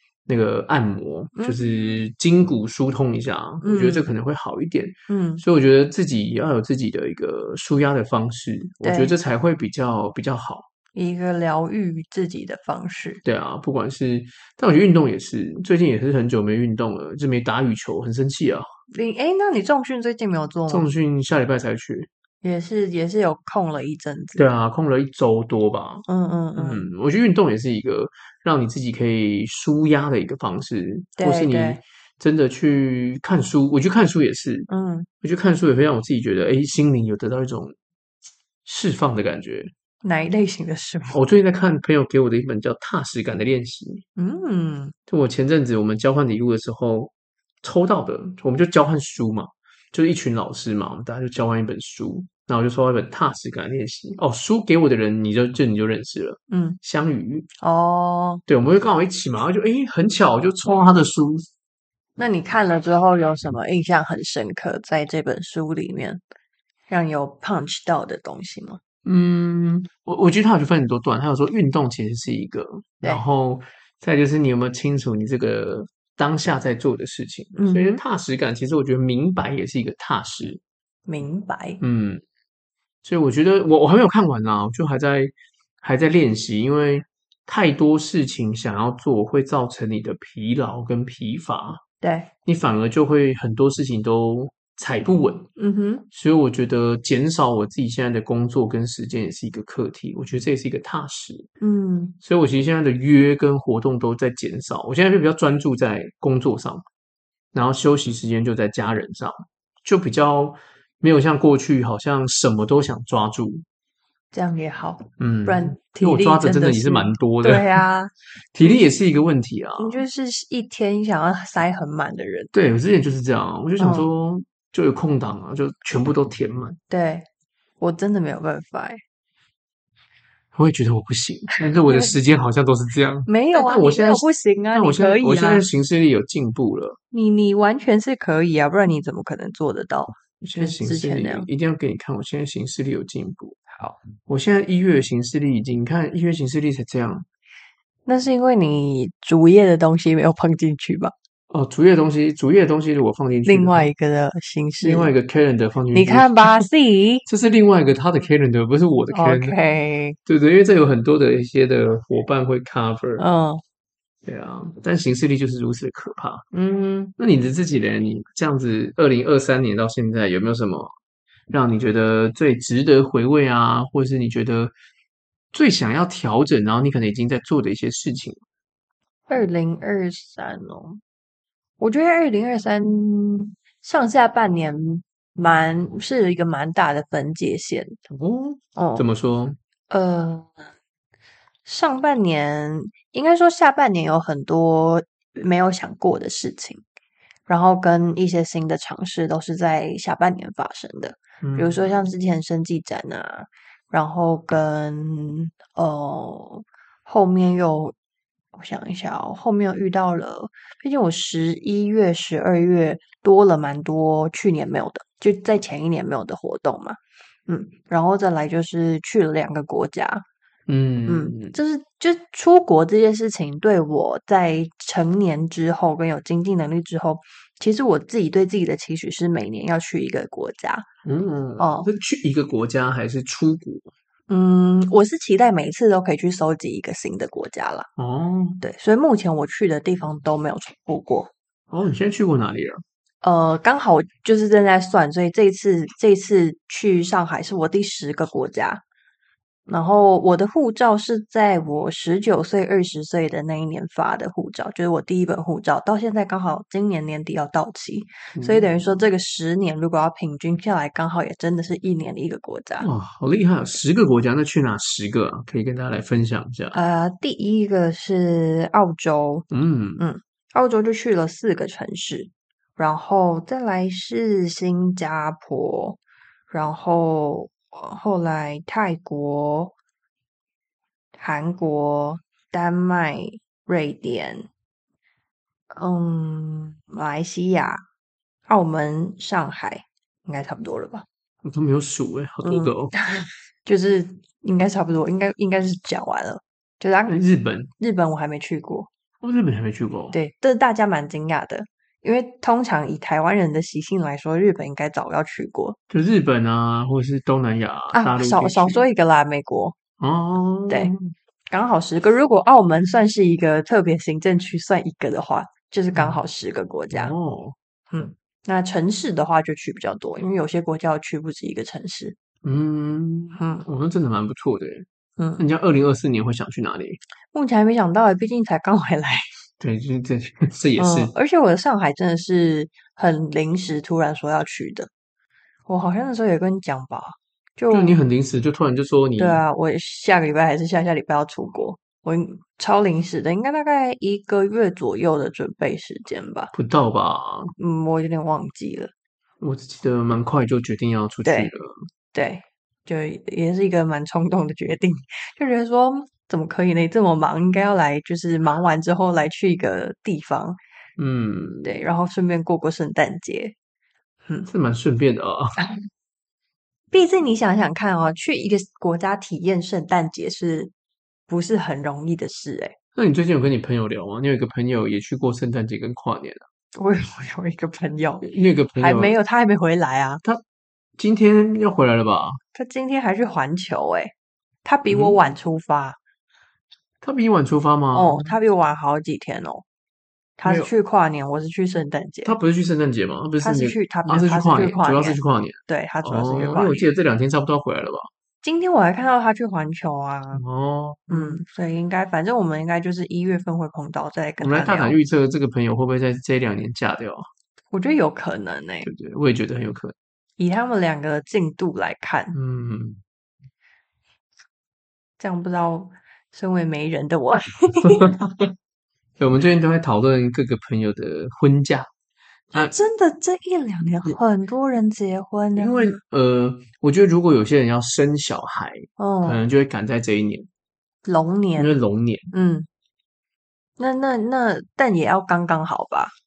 那个按摩，就嗯是筋骨疏通一下，啊我觉得这嗯可能会好一点。嗯，所以我觉得自己要有自己的一个舒压的方式，我觉得对这才会比较比较好。一个疗愈自己的方式。对啊，不管是，但我觉得运动也是，最近也是很久没运动了，就没打羽球，很生气啊。你哎，那你重训最近没有做吗重？训下礼拜才去，也是也是有空了一阵子。对啊，空了一周多吧。嗯嗯嗯，嗯，我觉得运动也是一个让你自己可以舒压的一个方式，或对是你对真的去看书，我去看书也是，嗯，我去看书也会让我自己觉得，哎，心灵有得到一种释放的感觉。哪一类型的事？我最近在看朋友给我的一本叫《踏实感的练习》， 嗯，就我前阵子我们交换礼物的时候抽到的，我们就交换书嘛，就是一群老师嘛，我们大家就交换一本书，那我就抽到一本《踏实感的练习》。哦，书给我的人你就就你就认识了，嗯，香鱼，哦，对，我们会刚好一起嘛，然后就诶很巧我就抽到他的书，那你看了之后有什么印象很深刻？在这本书里面，让有 punch 到的东西吗？嗯，我我觉得他有去分很多段，他有说运动其实是一个，然对后再就是你有没有清楚你这个当下在做的事情，所以嗯哼踏实感其实我觉得明白也是一个踏实，明白，嗯，所以我觉得我我还没有看完啦，我就还在还在练习，因为太多事情想要做会造成你的疲劳跟疲乏，对，你反而就会很多事情都踩不稳，嗯哼，所以我觉得减少我自己现在的工作跟时间也是一个课题，我觉得这也是一个踏实。嗯，所以我其实现在的约跟活动都在减少，我现在就比较专注在工作上，然后休息时间就在家人上，就比较没有像过去好像什么都想抓住，这样也好，嗯，不然体因为我力抓着真真的的也是蛮多的， 对啊，嗯体力也是一个问题啊。你就是一天想要塞很满的人，对我之前就是这样，我就想嗯说，就有空档啊，就全部都填满。对我真的没有办法欸，我也觉得我不行，但是 我的时间好像都是这样。没有但啊，但我你现没在有是不行啊，但我你现在可以我现啊在，行事力有进步了，你你完全是可以啊，不然你怎么可能做得到？我现在跟行之事前力那样一定要给你看，我现在行事力有进步。好，我现在一月的行事力已经，你看一月行事力才这样那是因为你主业的东西没有放进去吧？哦。主页的东西，主页的东西如果放进去的话，另外一个的形式，另外一个 calendar 放进去，你看吧 ，C 这是另外一个他的 calendar，不是我的 calendar。 OK，对对，因为这有很多的一些的伙伴会 cover，、嗯对啊，但行事力就是如此的可怕。嗯，那你的自己呢？你这样子，二零二三年到现在有没有什么让你觉得最值得回味啊，或是你觉得最想要调整，然后你可能已经在做的一些事情？二零二三哦，我觉得二零二三上下半年蛮是一个蛮大的分界线哦，哦怎，么说？呃，上半年应该说下半年有很多没有想过的事情，然后跟一些新的尝试都是在下半年发生的。嗯比如说像之前生技展啊，然后跟呃后面又我想一下哦，后面又遇到了，毕竟我十一月、十二月多了蛮多去年没有的，就在前一年没有的活动嘛，嗯，然后再来就是去了两个国家，嗯，嗯就是就出国这件事情，对我在成年之后跟有经济能力之后，其实我自己对自己的期许是每年要去一个国家，嗯哦是去一个国家还是出国？嗯，我是期待每一次都可以去收集一个新的国家啦。哦对，所以目前我去的地方都没有重复过。哦，你现在去过哪里了？呃，刚好我就是正在算，所以这一次这一次去上海是我第十个国家。然后我的护照是在我十九岁、二十岁的那一年发的护照，就是我第一本护照，到现在刚好今年年底要到期，嗯所以等于说这个十年如果要平均下来，刚好也真的是一年的一个国家。哇，好厉害、哦！十个国家，那去哪十个啊？可以跟大家来分享一下。呃，第一个是澳洲，嗯，澳洲就去了四个城市，然后再来是新加坡，然后呃后来泰国、韩国、丹麦、瑞典，嗯，马来西亚、澳门、上海，应该差不多了吧？我都没有数诶，好嗯多个 哦。就是应该差不多，应该应该是讲完了。就是啊那日本，日本我还没去过，哦，日本还没去过。，对，这大家蛮惊讶的，因为通常以台湾人的习性来说，日本应该早要去过就日本啊，或者是东南亚、大啊。陆少地少区说一个啦，美国哦，对刚好十个。如果澳门算是一个特别行政区算一个的话，就是嗯刚好十个国家。嗯哦，那城市的话就去比较多，因为有些国家我去不止一个城市。嗯，嗯我、哦、那真的蛮不错的耶。那嗯，你像二零二四年会想去哪里？目前还没想到，毕竟才刚回来。对，就是这这 也是、嗯，而且我的上海真的是很临时突然说要去的，我好像那时候有跟你讲吧，就就你很临时就突然就说你对啊，我下个礼拜还是下下礼拜要出国，我应超临时的，应该大概一个月左右的准备时间吧。不到吧？嗯，我有点忘记了。我只记得蛮快就决定要出去对了。对，就也是一个蛮冲动的决定，就觉得说怎么可以呢？这么忙，应该要来，就是忙完之后来去一个地方，嗯，对，然后顺便过过圣诞节。是蛮顺便的啊。 毕竟你想想看哦，去一个国家体验圣诞节是不是很容易的事、欸？ 那你最近有跟你朋友聊吗？你有一个朋友也去过圣诞节跟跨年啊。我有我有一个朋友那个朋友还没有，他还没回来啊。今天要回来了吧？他今天还去环球诶、他比我嗯晚出发、他比你晚出发吗？哦，他比我晚好几天哦。他没是有去跨年，我是去圣诞节。他不是去圣诞节吗？他不是他圣是诞去他啊，是他跨是去跨主要年是去跨年。对他主要是去哦，因跨为我记年。得这两天差不多要回来了吧？今天我还看到他去环球啊，哦，嗯，所以应该反正我们应该就是一月份会碰到，再来我跟们他来大胆聊。预测这个朋友会不会在这两年嫁掉啊，我觉得有可能诶、对不对？我也觉得很有可能。以他们两个的进度来看，嗯，这样不知道身为媒人的我，对，我们最近都在讨论各个朋友的婚嫁。那真的这一两年很多人结婚呢，因为呃，我觉得如果有些人要生小孩，可嗯，能就会赶在这一年，龙年因为龙年嗯，那那那，但也要刚刚好吧？